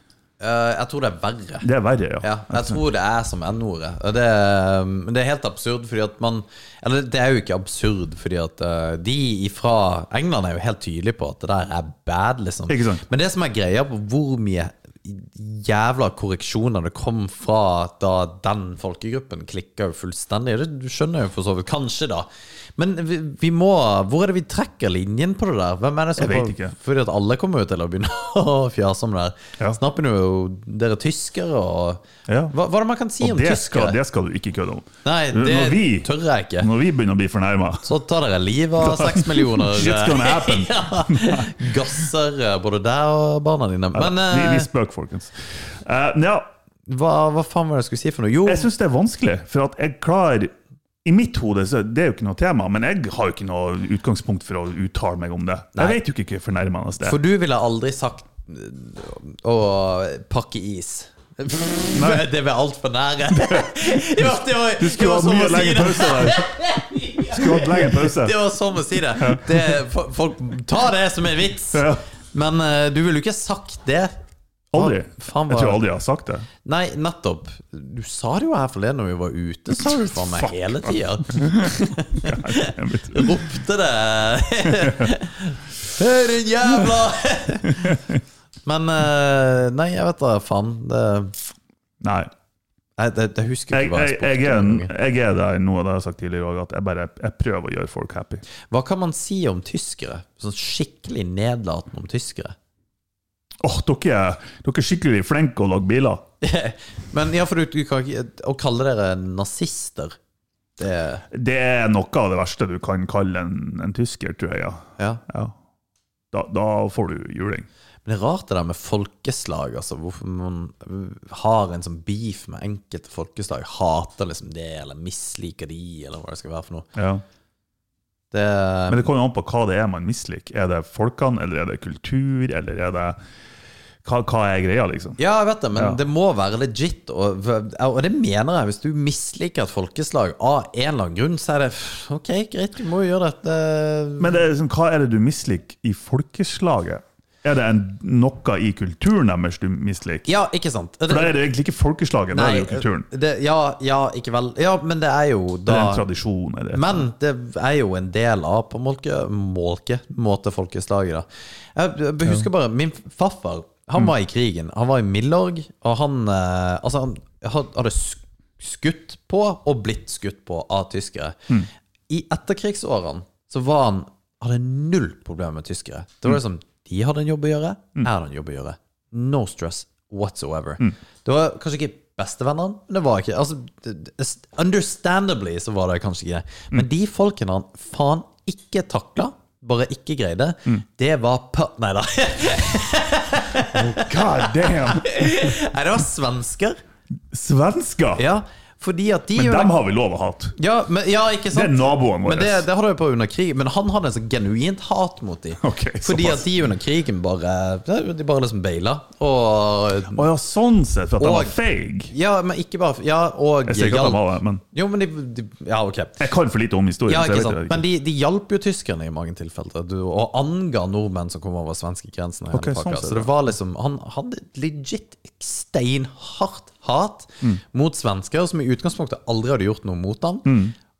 Eh, jeg tror det er verre. Det er verre, ja. Ja, jeg tror det er som N-ordet. Og det, men det er helt absurd, fordi at man Eller det er jo ikke absurd, fordi at eh, de fra England er jo helt tydelige på at det der er bad, liksom. Ikke sant? Men det som er greia på hvor mye jævla korreksjoner det kom fra da den folkegruppen klikka jo fullstendig, det du skjønner jo for så vidt Kanskje, da. Men vi, vi må Hvor er det vi trekker linjen på det der? Hvem er det som Jeg vet får- ikke. fordi at alle kommer jo til å begynne å fjase om det her. Ja. Snappen er jo dere tyskere og Ja. hva, hva er det man kan si Og om det skal, tyskere? det skal du ikke kødde om. Nei, det når, vi, tør jeg ikke. når vi begynner å bli fornærma Så tar dere livet av seks millioner Shit's gonna happen. ja, gasser eh, både der og barna dine. Men Vi, vi eh, spøker, folkens. Eh, ja, hva, hva faen var det jeg skulle si for noe? Jo, jeg syns det er vanskelig, for at jeg klarer i mitt hode så det er jo ikke noe tema, men jeg har jo ikke noe utgangspunkt for å uttale meg om det. Nei. Jeg vet jo ikke hvor fornærmende det er. for du ville aldri sagt eh, å pakke is. Det var altfor nære. Det var, det var, Du det skulle var hatt som mye å si lengre det. pause der. Skulle hatt lengre pause. Det var sånn å si det. det fo- folk tar det som en vits. Ja. Men eh, du ville jo ikke sagt det. Aldri. Faen, Jeg tror hva- aldri jeg har sagt det. Nei, nettopp. Du sa det jo her forleden når vi var ute, sa du faen meg Fuck. hele tida. Jeg vet. Ropte det. Hei, din jævla Men eh, Nei, jeg vet da faen. Det, Nei. nei, det, det husker Jeg, ikke hva jeg, jeg jeg, er, en- spurte om. jeg er der nå, og det har jeg sagt tidligere òg, at jeg bare jeg prøver å gjøre folk happy. Hva kan man si om tyskere? Sånn skikkelig nedlatende om tyskere. Åh, dere, er- dere er skikkelig flinke å lage biler. Men ja, for du, du kan ikke Å kalle dere nazister, det Det er noe av det verste du kan kalle en, en tysker, tror jeg. Ja. Ja. Ja. Da, da får du juling. Men det er rart det der med folkeslag, altså. Hvorfor man har en sånn beef med enkelte folkeslag. Hater liksom det, eller misliker de, eller hva det skal være for noe. Ja. Det, Men det kommer jo an på hva det er man misliker. Er det folkene, eller er det kultur, eller er det Hva, hva er greia, liksom? ja, jeg vet det, men Ja. det må være legit. Og, og det mener jeg. Hvis du misliker et folkeslag av en eller annen grunn, så er det pff, OK, greit, du må jo gjøre dette. Men det er liksom, hva er det du misliker i folkeslaget? Er det en, noe i kulturen deres du misliker? Ja, ikke sant? For da er det egentlig ikke folkeslaget, da er det jo kulturen. det- ja, ja, ikke vel. Ja, men det er jo Det eh, da er en tradisjon. Er det. Men det er jo en del av på molke, molke måte folkeslaget, da. Jeg jeg husker bare min farfar. Han var i krigen. Han var i Milorg, og han eh, Altså, han had- hadde sk- skutt på og blitt skutt på av tyskere. I etterkrigsårene så var han hadde null problemer med tyskere. Det var liksom De hadde en jobb å gjøre, jeg hadde en jobb å gjøre. No stress whatsoever. Mm. Det var kanskje ikke bestevennene, men det var ikke altså, det- det- Understandably så var det kanskje ikke det. Mm. Men de folkene han faen ikke takla, bare ikke greide, Mm. det var pø... Nei da. God damn! Nei, det var svensker. Svensker! Ja, Fordi at de Men jo- dem har vi lov å hate. ja, men, ja, ikke Det sant? er naboene våre. Men det, det hadde jeg på under krig Men han hadde en sånn genuint hat mot de Ok, Fordi såpass. at de under krigen bare De bare liksom beila Og Å ja, sånn sett, for at de Og- var feige. Ja, men ikke bare Ja, og Jeg ser ikke at de var det, men Jo, men de, de Ja, ok jeg kan for lite om historien. ja, så ikke jeg vet sant. det Men de, de hjalp jo tyskerne i mange tilfeller. Du, og anga nordmenn som kom over svenskegrensen. og hele Ok, sånn pakka. sett, så det ja. var liksom Han hadde et legit steinhardt hat mot svensker, som i utgangspunktet aldri hadde gjort noe mot han.